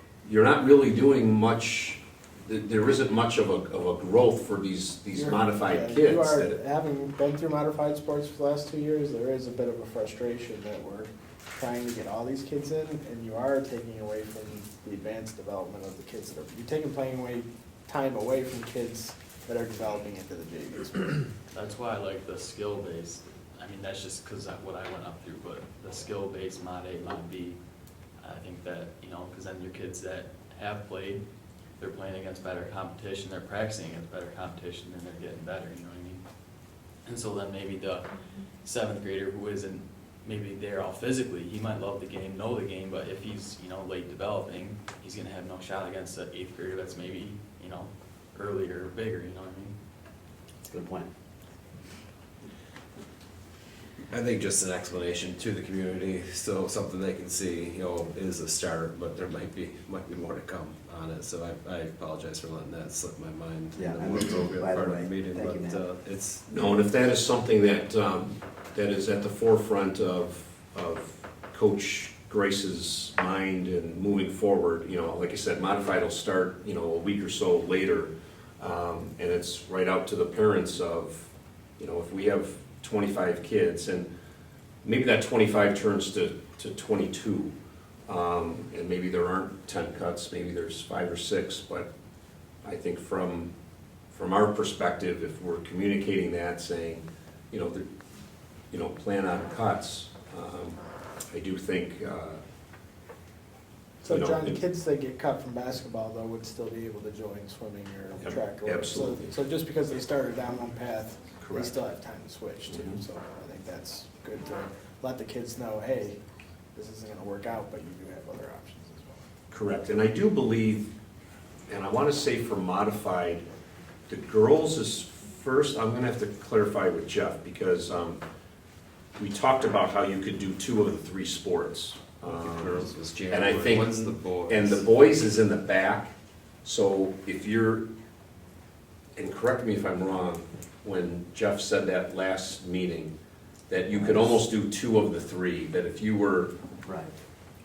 you're not really doing much, th- there isn't much of a, of a growth for these, these You're- yeah, modified You kids. are, that- having been through modified sports for the last two years, there is a bit of a frustration that we're trying to get all these kids in, and you are taking away from the advanced development of the kids that are, you're taking playing away, time away from kids that are developing into the JV sport. That's why I like the skill based, I mean, that's just because of what I went up through, but the skill based mod A, mod B, I think that, you know, because then your kids that have played, they're playing against better competition, they're practicing against better competition, and they're getting better, you know what I mean? And so then maybe the seventh grader who isn't maybe there all physically, he might love the game, know the game, but if he's, you know, late developing, he's gonna have no shot against the eighth grader that's maybe, you know, earlier, or bigger, you know what I mean? Good point. I think just an explanation to the community, so something they can see, you know, is a start, but there might be, might be more to come on it, so I, I apologize for letting that slip my mind. in Yeah, the I more mean, appropriate by the part of way, meeting, thank you, but, Matt. uh, It's, No, and if that is something that, um, that is at the forefront of, of Coach Grace's mind and moving forward, you know, like I said, modified will start, you know, a week or so later. Um, and it's right out to the parents of, you know, if we have twenty-five kids and maybe that twenty-five turns to, to twenty-two. Um, and maybe there aren't ten cuts, maybe there's five or six, but I think from, from our perspective, if we're communicating that, saying, you know, the- you know, plan on cuts, um, I do think, uh, So You know, John, it- kids that get cut from basketball though would still be able to join swimming or Ab- track. or whatever. So- absolutely. So just because they started down one path, they Correct. Mm-hmm. still have time to switch too, so I think that's good to let the kids know, hey, this isn't gonna work out, but you do have other options as well. Correct, and I do believe, and I want to say for modified, the girls is first, I'm going to have to clarify with Jeff, because um, we talked about how you could do two of the three sports. the Um, girls was and I January, think- when's the boys? And the boys is in the back, so if you're, and correct me if I'm wrong, when Jeff said that last meeting, that you could almost do two of the three, that if you were, Right.